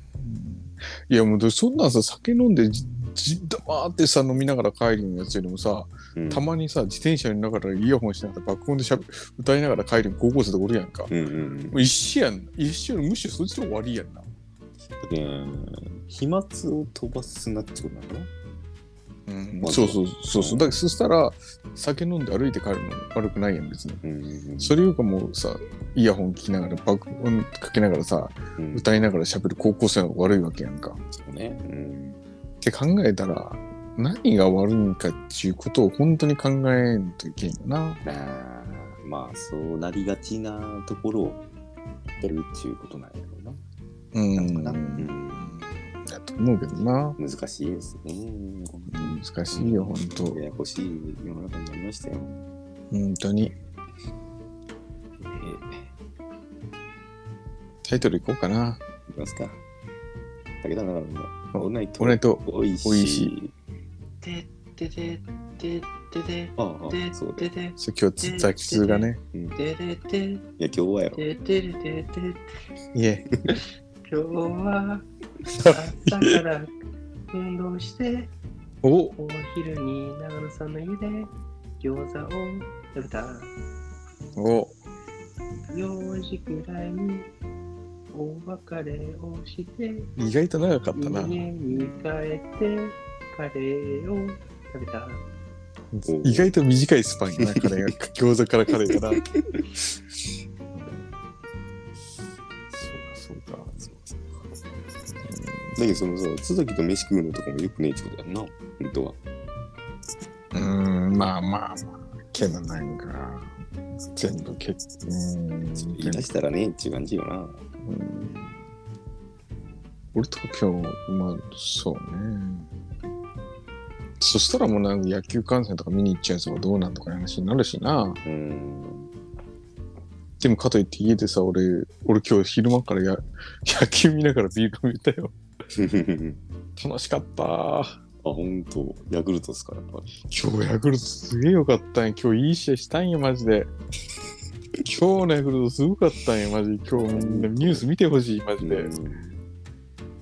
いやもうそんなんさ、酒飲んでじ、じ黙ってさ、飲みながら帰るやつよりもさ、うん、たまにさ、自転車にながらイヤホンしながら爆音でしゃべ歌いながら帰る高校生とかおるやんか。もうんうんう一緒やん。一緒むしろそいつの方が悪いやんな。うん。飛沫を飛ばすなってことなの？うんまあそうそうそうそう。だからそしたら、酒飲んで歩いて帰るの悪くないやん、別に。うんうんそれよりかもうさ、イヤホン聞きながら、爆音かけながらさ、うん。歌いながら喋る高校生の方が悪いわけやんか。そうね。うん。って考えたら、何が悪いんかっていうことを本当に考えんといけんよな。あーまあ、そうなりがちなところをやるっていうことなんやろうな。うん。なんかなうんだと思うけどな。難しいですね。難しいよ、本当ややこしい世の中になりましたよ。本当に。えタイトルいこうかな。ーいきますか。武田長野のオールナイトオナイトおいしい。おいしいててててててああ、てそうだ。ててそう今日、ザキツがね。ててていや、今日はやろ。てててていえ。今日は朝から運動しておお昼に長野さんの家で餃子を食べたお4時くらいにお別れをして意外と長かったな。家に帰ってカレーを食べた意外と短いスパンやな、カレーが。餃子からカレーから。だけど、そのさ、津崎と飯食うのとかもよくねえってことやんな。本当は。うーん、まあまあまあ。けどなんか、全部け、うーん。言い出したらねっていう感じよな。うん俺とか今日、まあ、そうね。そしたらもうなんか野球観戦とか見に行っちゃうやつはどうなんとかいう話になるしな。うん。でもかといって家でさ、俺、俺今日昼間からや 野球見ながらビール飲めたよ。楽しかった。あ、ほんと。ヤクルトっすか、やっぱり。今日ヤクルトすげえよかったんや。今日いい試合したんや、マジで。今日のヤクルトすごかったんや、マジで。今日みんなニュース見てほしい、マジで。うん